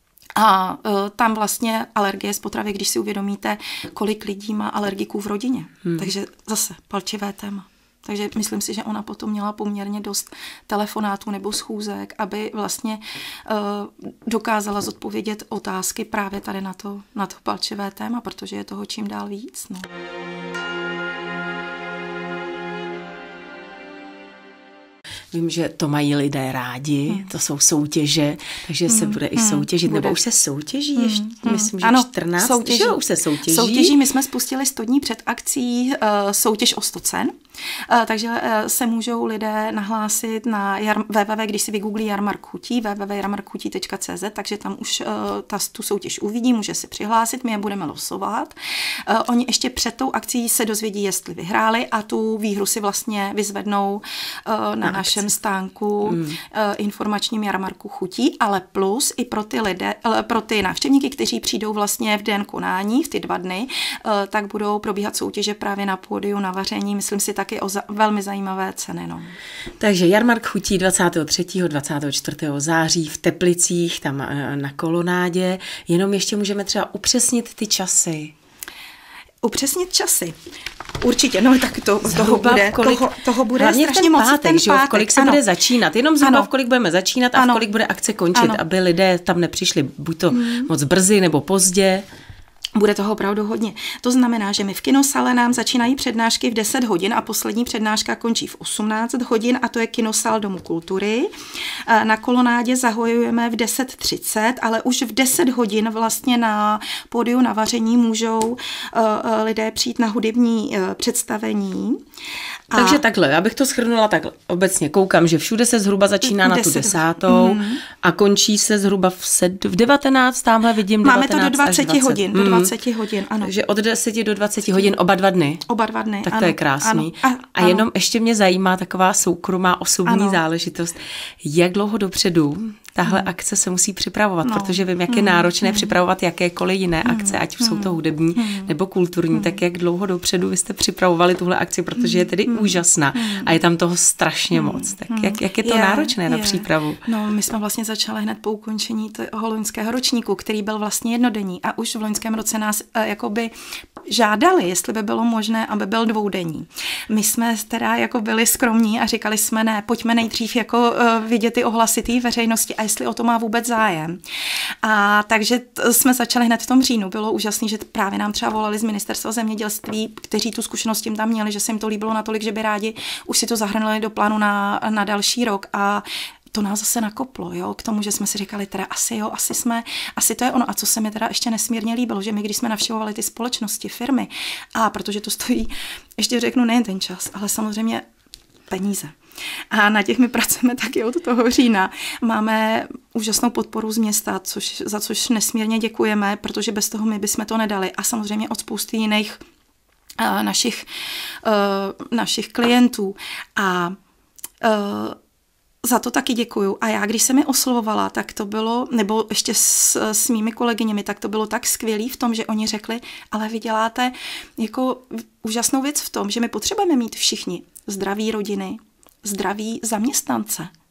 a uh, tam vlastně alergie z potravy, když si uvědomíte, kolik lidí má alergiků v rodině. Hmm. Takže zase palčivé téma. Takže myslím si, že ona potom měla poměrně dost telefonátů nebo schůzek, aby vlastně uh, dokázala zodpovědět otázky právě tady na to, na to palčivé téma, protože je toho čím dál víc. No. Vím, že to mají lidé rádi, hmm. to jsou soutěže, takže hmm. se bude i hmm. soutěžit, bude. nebo už se soutěží hmm. ještě, hmm. myslím, že ano, 14, soutěží. že už se soutěží. Soutěží, my jsme spustili 100 dní před akcí uh, soutěž o 100 cen, uh, takže uh, se můžou lidé nahlásit na jar, www, když si vygooglí jarmark chutí, www.jarmarkhutí.cz, takže tam už uh, ta, tu soutěž uvidí, může se přihlásit, my je budeme losovat. Uh, oni ještě před tou akcí se dozvědí, jestli vyhráli a tu výhru si vlastně vyzvednou uh, na, na našem našem stánku mm. informačním jarmarku chutí, ale plus i pro ty, lidé, eh, pro ty návštěvníky, kteří přijdou vlastně v den konání, v ty dva dny, eh, tak budou probíhat soutěže právě na pódiu, na vaření, myslím si taky o za, velmi zajímavé ceny. No. Takže jarmark chutí 23. 24. září v Teplicích, tam na kolonádě. Jenom ještě můžeme třeba upřesnit ty časy. Upřesnit časy. Určitě, no tak to, toho bude, kolik, toho, toho bude hlavně strašně ten pátek, moc. Ten že pátek, kolik se ano. bude začínat, jenom zhruba ano. v kolik budeme začínat a ano. v kolik bude akce končit, ano. aby lidé tam nepřišli buď to hmm. moc brzy nebo pozdě. Bude toho opravdu hodně. To znamená, že my v kinosale nám začínají přednášky v 10 hodin a poslední přednáška končí v 18 hodin a to je kinosal Domu kultury. Na kolonádě zahojujeme v 10.30, ale už v 10 hodin vlastně na pódiu na vaření můžou eh, eh, lidé přijít na hudební eh, představení. A... Takže takhle, já bych to schrnula takhle. Obecně koukám, že všude se zhruba začíná na tu desátou mm. a končí se zhruba v, sed, v 19, tamhle vidím Máme to do 20, 20. hodin, mm. do 20 hodin, ano. Takže od 10 do 20 hodin oba dva dny. Oba dva dny, Tak ano, to je krásný. Ano, a, a jenom ano. ještě mě zajímá taková soukromá osobní ano. záležitost. Jak dlouho dopředu tahle hmm. akce se musí připravovat, no. protože vím, jak je hmm. náročné hmm. připravovat jakékoliv jiné hmm. akce, ať jsou to hudební hmm. nebo kulturní, hmm. tak jak dlouho dopředu vy jste připravovali tuhle akci, protože je tedy hmm. úžasná hmm. a je tam toho strašně hmm. moc. Tak jak, jak je to je, náročné je. na přípravu? No, my jsme vlastně začali hned po ukončení toho loňského ročníku, který byl vlastně jednodenní a už v loňském roce nás uh, jakoby žádali, jestli by bylo možné, aby byl dvoudenní. My jsme teda jako byli skromní a říkali jsme ne, pojďme nejdřív jako uh, vidět ty ohlasy té veřejnosti a jestli o to má vůbec zájem. A takže jsme začali hned v tom říjnu. Bylo úžasné, že právě nám třeba volali z ministerstva zemědělství, kteří tu zkušenost tím tam měli, že se jim to líbilo natolik, že by rádi už si to zahrnuli do plánu na, na další rok. A to nás zase nakoplo, jo, k tomu, že jsme si říkali, teda asi jo, asi jsme, asi to je ono. A co se mi teda ještě nesmírně líbilo, že my, když jsme navštěvovali ty společnosti, firmy, a protože to stojí, ještě řeknu, nejen ten čas, ale samozřejmě peníze. A na těch my pracujeme taky od toho října. Máme úžasnou podporu z města, což, za což nesmírně děkujeme, protože bez toho my bychom to nedali. A samozřejmě od spousty jiných uh, našich, uh, našich klientů. A uh, za to taky děkuju. A já, když jsem mi oslovovala, tak to bylo, nebo ještě s, s mými kolegyněmi, tak to bylo tak skvělý v tom, že oni řekli, ale vy děláte jako úžasnou věc v tom, že my potřebujeme mít všichni zdraví rodiny, zdraví zaměstnance.